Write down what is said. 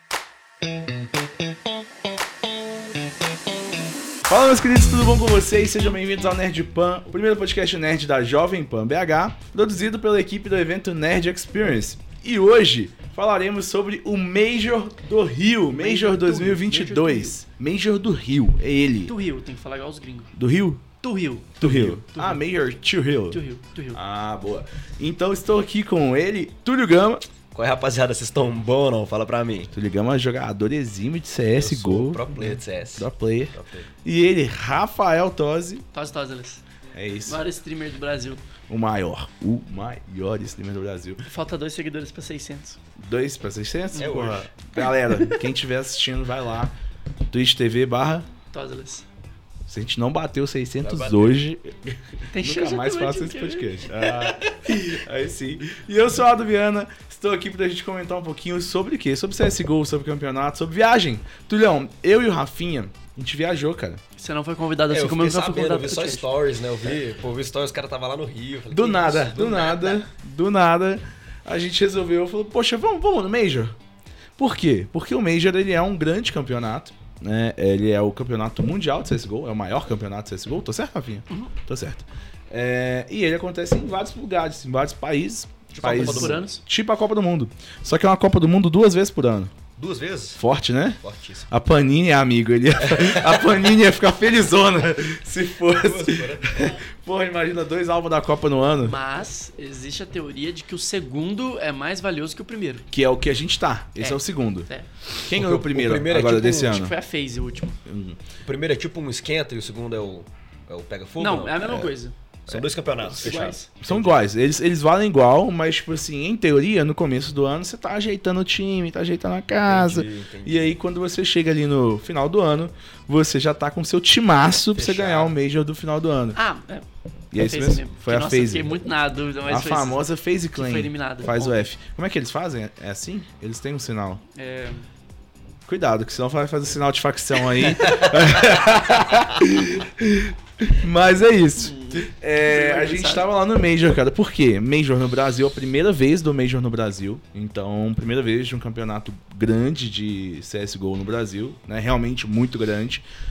Fala, meus queridos, tudo bom com vocês? Sejam bem-vindos ao Nerd Pan, o primeiro podcast nerd da Jovem Pan BH, produzido pela equipe do evento Nerd Experience. E hoje falaremos sobre o Major do Rio, Major Major do Rio, 2022. Major do Rio, é ele. To Rio, tem que falar igual os gringos. Do Rio? To Rio, Do Rio. do Ah, Major to to Rio. Rio, to Rio. Ah, boa. Então estou aqui com ele, Túlio Gama. Qual é, rapaziada? Vocês estão bom ou não? Fala pra mim. Túlio Gama, jogador exímio de Eu sou CSGO, Pro player de CS. pro player. Pro player. E ele, Rafael Tosi. Tose Tozelas. É isso. Maior streamer do Brasil. O maior. O maior streamer do Brasil. Falta dois seguidores pra 600. Dois pra 600? É porra. hoje. Galera, quem estiver assistindo, vai lá. Twitch TV barra. Tozelas. Se a gente não bateu 600 Vai bater. hoje, Tem nunca mais também faço de um esse querer. podcast. Ah, aí sim. E eu sou a Ado Viana, estou aqui pra gente comentar um pouquinho sobre o quê? Sobre CSGO, sobre campeonato, sobre viagem. Tulhão, eu e o Rafinha, a gente viajou, cara. Você não foi convidado É, assim eu como fiquei eu nunca fui sabendo, eu convidado pro vi só podcast. stories, né? Eu vi, pô, eu vi stories, os caras tava lá no Rio. Eu Falei, Do que nada, isso? do, nada, do nada, a gente resolveu, falou, poxa, vamos, vamos no Major. Por quê? Porque o Major ele é um grande campeonato, né? Ele é o campeonato mundial de CSGO, é o maior campeonato de CSGO, tô certo, Rafinha? Uhum. Tô certo. É, e ele acontece em vários lugares, em vários países. Tipo a Copa países do Por anos. Tipo a Copa do Mundo. Só que é uma Copa do Mundo duas vezes por ano. Duas vezes? Forte, né? Fortíssimo. A Panini, é amigo, ele ia- a Panini ia ficar felizona se Duas, fosse. fora. Porra, imagina dois álbuns da Copa no ano. Mas existe a teoria de que o segundo é mais valioso que o primeiro. Que é o que a gente tá. Esse é, É. o segundo. É. Quem Porque ganhou o o primeiro, primeiro é agora tipo desse um- ano? Acho que foi a phase o último. O primeiro é tipo um esquenta e o segundo é o, é o pega fogo? não, é a mesma coisa. São dois campeonatos fechados. Iguais. São iguais. Eles, eles valem igual, mas, tipo assim, em teoria, no começo do ano, você tá ajeitando o time, tá ajeitando a casa. Entendi, entendi. E aí, quando você chega ali no final do ano, você já tá com seu timaço pra você Fechado. ganhar o Major do final do ano. Ah, é. E é isso phase mesmo. Foi Que, a nossa, eu phase. fiquei muito na dúvida, mas A foi- famosa phase claim. foi eliminada. Faz o Bom. F. Como é que eles fazem? É assim? Eles têm um sinal. É, Cuidado, que senão vai fazer sinal de facção aí. Mas é isso. Hum. É, a gente tava lá no Major, cara. Por quê? Major no Brasil, a primeira vez do Major no Brasil. Então, primeira vez de um campeonato grande de CSGO no Brasil, né? Realmente muito grande.